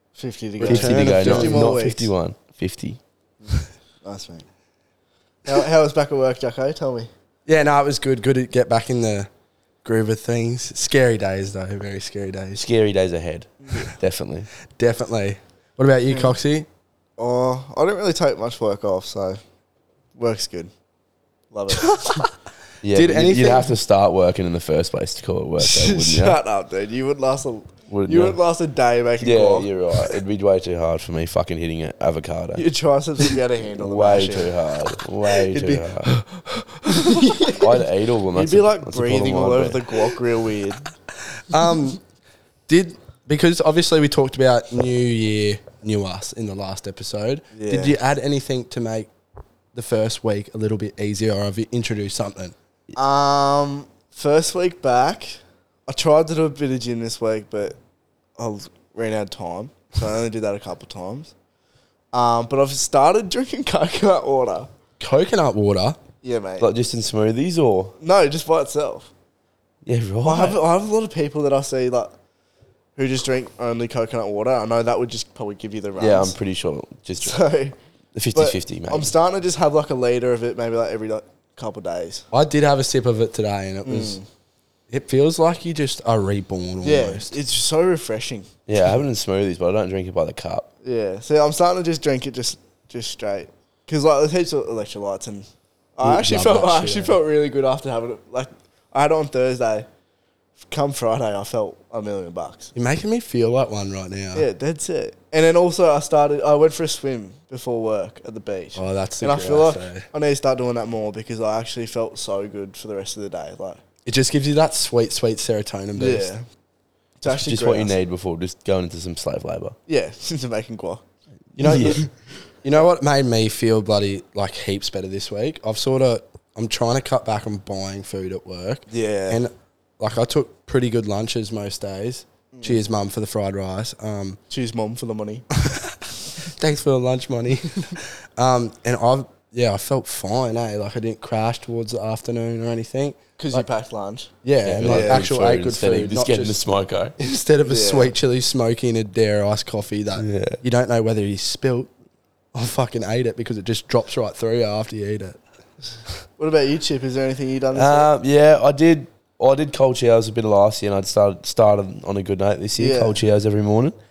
50 to go. 50 to Return go, of 50 not, more not weeks. 51. 50. Nice, mate. How, how was back at work, Jacko? Tell me. Yeah, no, it was good. Good to get back in the groove of things. Scary days, though. Very scary days. Scary days ahead, definitely. Definitely. What about you, Coxie? Oh, I don't really take much work off, so work's good. Love it. Yeah, Did but you'd- anything- You'd have to start working in the first place to call it work, though, wouldn't you? Shut up, dude. You wouldn't last a Wouldn't you ya? wouldn't last a day making Yeah, guac. you're right. It'd be way too hard for me fucking hitting an avocado. Your triceps would be able to handle the Way machine. too hard. Way It'd too be- hard. I'd eat all of them. You'd that's be a- like that's a problem breathing all I'd over be. the guac, real weird. Um, did because obviously we talked about New Year, New Us in the last episode. Did Yeah. you add anything to make the first week a little bit easier, or have you introduced something? Um, first week back, I tried to do a bit of gym this week, but I ran out of time, so I only did that a couple times. Um, but I've started drinking coconut water. Coconut water. Yeah, mate. Like just in smoothies or? no, just by itself. Yeah, I have, right. I have a lot of people that I see like who just drink only coconut water. I know that would just probably give you the runs. Yeah, I'm pretty sure. Just so. the but 50 50, mate. I'm starting to just have like a liter of it, maybe like every like, couple days. I did have a sip of it today, and it was. It feels like you just are reborn Mm. Yeah, almost. it's so refreshing. yeah, I have it in smoothies, but I don't drink it by the cup. Yeah, so I'm starting to just drink it just just straight because like there's heaps of electrolytes and I You'd actually love felt that I shit, actually eh? felt really good after having it. Like I had it on Thursday, come Friday I felt a million bucks. You're making me feel like one right now. Yeah, that's it. And then also I started I went for a swim before work at the beach. Oh, that's the and I feel like eh? I need to start doing that more because I actually felt so good for the rest of the day. Like It just gives you that sweet, sweet serotonin boost. yeah, it's actually just what you great. need before just going into some slave labor. Yeah, since I'm making guac. You know, Yeah. you know what made me feel bloody like heaps better this week. I've sort of I'm trying to cut back on buying food at work. Yeah. and like I took pretty good lunches most days. Mm. Cheers, mum, for the fried rice. Um, Choose mom for the money. thanks for the lunch money. um, and I've yeah, I felt fine. Eh, like I didn't crash towards the afternoon or anything. Because you Like- packed lunch. Yeah, and like yeah. actual ate good instead of food, Just not getting just the smoko. instead of a Yeah. sweet chili smoking a dare iced coffee that Yeah. you don't know whether you spilt or fucking ate it because it just drops right through you after you eat it. What about you, Chip? Is there anything you done? This week? Um, yeah, I did. I did cold showers a bit of last year, and I'd started started on a good note this year. Yeah. Cold showers every morning.